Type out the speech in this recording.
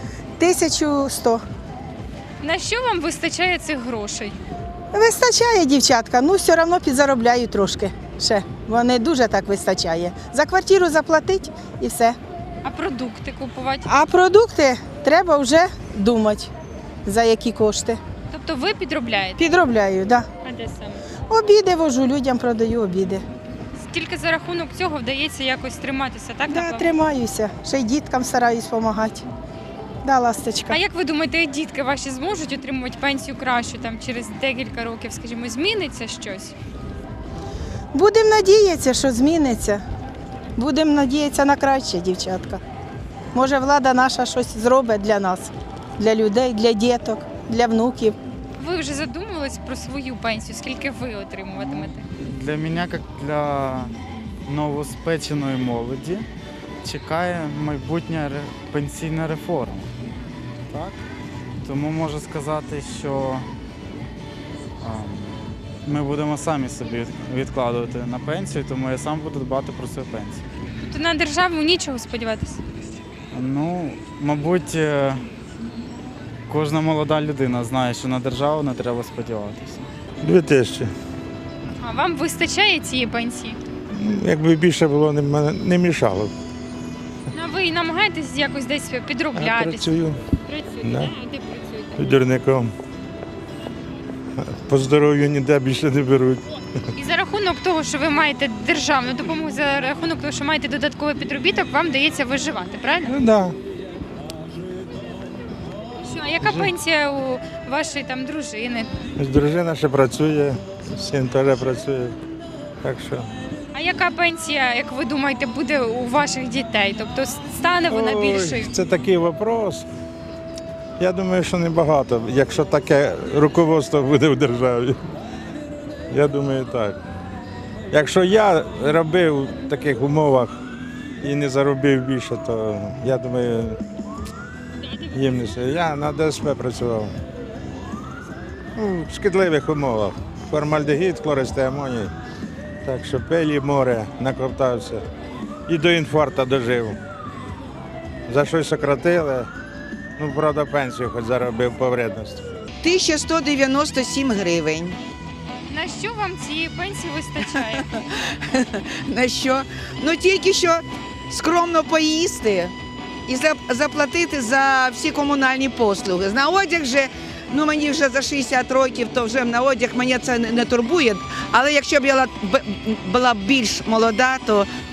Скільки отримуєте? 1100. На що вам вистачає цих грошей? Вистачає, дівчатка, ну все одно підзаробляю трошки. Ще. Вони дуже так вистачає. За квартиру заплатить і все. А продукти купувати? А продукти треба вже думати, за які кошти. Тобто ви підробляєте? Підробляю, так. А де саме? Обіди вожу, людям продаю обіди. Тільки за рахунок цього вдається якось триматися, так? Да, тримаюся. Ще й діткам стараюсь допомагати. Да, ласточка. А як ви думаєте, дітки ваші зможуть отримувати пенсію кращу там через декілька років, скажімо, зміниться щось? Будемо надіятися, що зміниться. Будемо надіятися на краще, дівчатка. Може, влада наша щось зробить для нас, для людей, для діток, для внуків. Ви вже задумувались про свою пенсію, скільки ви отримуватимете? Для мене, як для новоспеченої молоді, чекає майбутня пенсійна реформа. Так? Тому можу сказати, що а, ми будемо самі собі відкладувати на пенсію, тому я сам буду дбати про свою пенсію. Тобто на державу нічого сподіватися. Ну, мабуть, е, кожна молода людина знає, що на державу не треба сподіватися. Дві тисячі. А вам вистачає цієї пенсії? Якби більше було, не, не мішало. б. Ну, а ви намагаєтесь якось десь Я підробляти? працюю Працюєте, Да. да? А де працюєте? дурником. По здоров'ю ніде більше не беруть. І за рахунок того, що ви маєте державну допомогу, за рахунок того, що маєте додатковий підробіток, вам дається виживати, правильно? Ну так. Що, а яка пенсія у вашої там дружини? Дружина ще працює, син теж працює. Так що. А яка пенсія, як ви думаєте, буде у ваших дітей? Тобто стане вона Ой, більшою? Це такий вопрос. Я думаю, що небагато, якщо таке руководство буде в державі. Я думаю, так. Якщо я робив в таких умовах і не заробив більше, то я думаю, їм не все. Я на ДСП працював. Ну, в шкідливих умовах. Формальдегід, хлористий амоній. Так що пелі море наковтався. І до інфаркту дожив. За щось сократили. Ну, правда, пенсію хоч заробив по вредності. 1197 гривень. На що вам цієї пенсії вистачає? На що? Ну тільки що скромно поїсти і за- заплатити за всі комунальні послуги. На одяг же, ну мені вже за 60 років, то вже на одяг мене це не, не турбує. Але якщо б я б- була більш молода, то